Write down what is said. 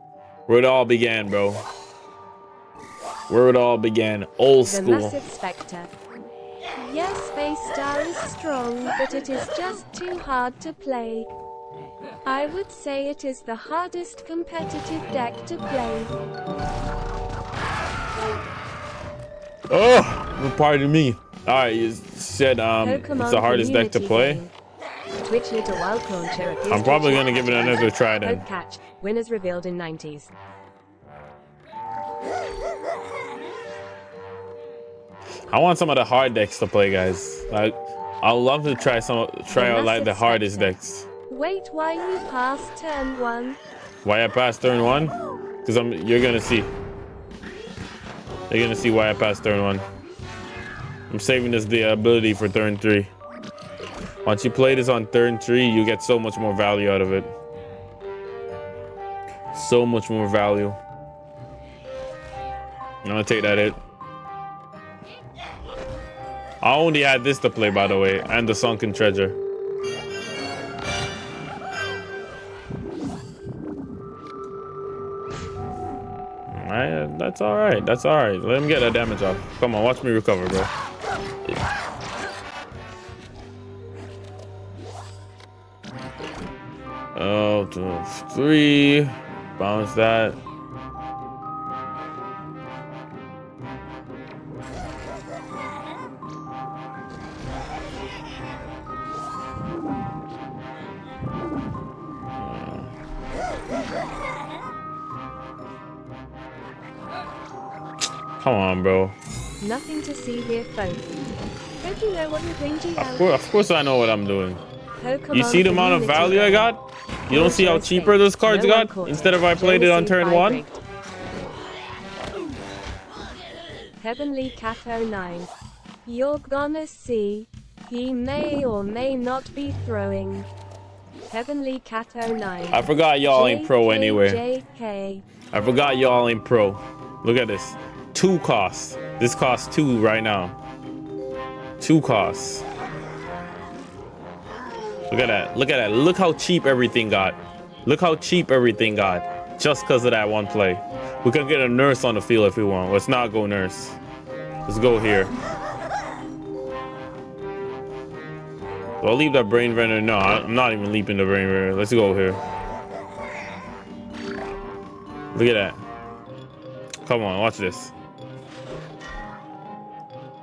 Where it all began, bro. Where it all began. Old The school. Massive Spectre. Yes, Space Star is strong, but it is just too hard to play. I would say it is the hardest competitive deck to play. Oh, pardon me. All right, you said um, it's the hardest deck to play. Game. Twitch Little Wild Launcher appears I'm probably gonna give it another try then. Catch. Winners revealed in 90s. I want some of the hard decks to play, guys. Like, I'd love to try some, try out like the hardest decks. Wait, why you passed turn one? Why I passed turn one? Because I'm. You're gonna see. You're gonna see why I passed turn one. I'm saving this the ability for turn three. Once you play this on turn three, you get so much more value out of it. So much more value. I'm gonna take that hit. I only had this to play, by the way, and the sunken treasure. Alright, that's alright. That's alright. Let him get that damage off. Come on, watch me recover, bro. Oh, two, three. Bounce that. Come on, bro. Nothing to see here, folks. Hope you know what you're doing, Of course, of course I know what I'm doing. You see the amount of value I got? You don't see how cheaper those cards got? Instead of I played it on turn one? Heavenly Cat 09. You're gonna see. He may or may not be throwing. Heavenly Cat 09. I forgot y'all ain't pro anyway. JK. I forgot y'all ain't pro. Look at this. Two costs. This costs two right now. Two costs. Look at that. Look at that. Look how cheap everything got. Look how cheap everything got. Just because of that one play. We could get a nurse on the field if we want. Let's not go nurse. Let's go here. Do I leave that Brain Vendor? No, I'm not even leaping the Brain Vendor. Let's go here. Look at that. Come on, watch this.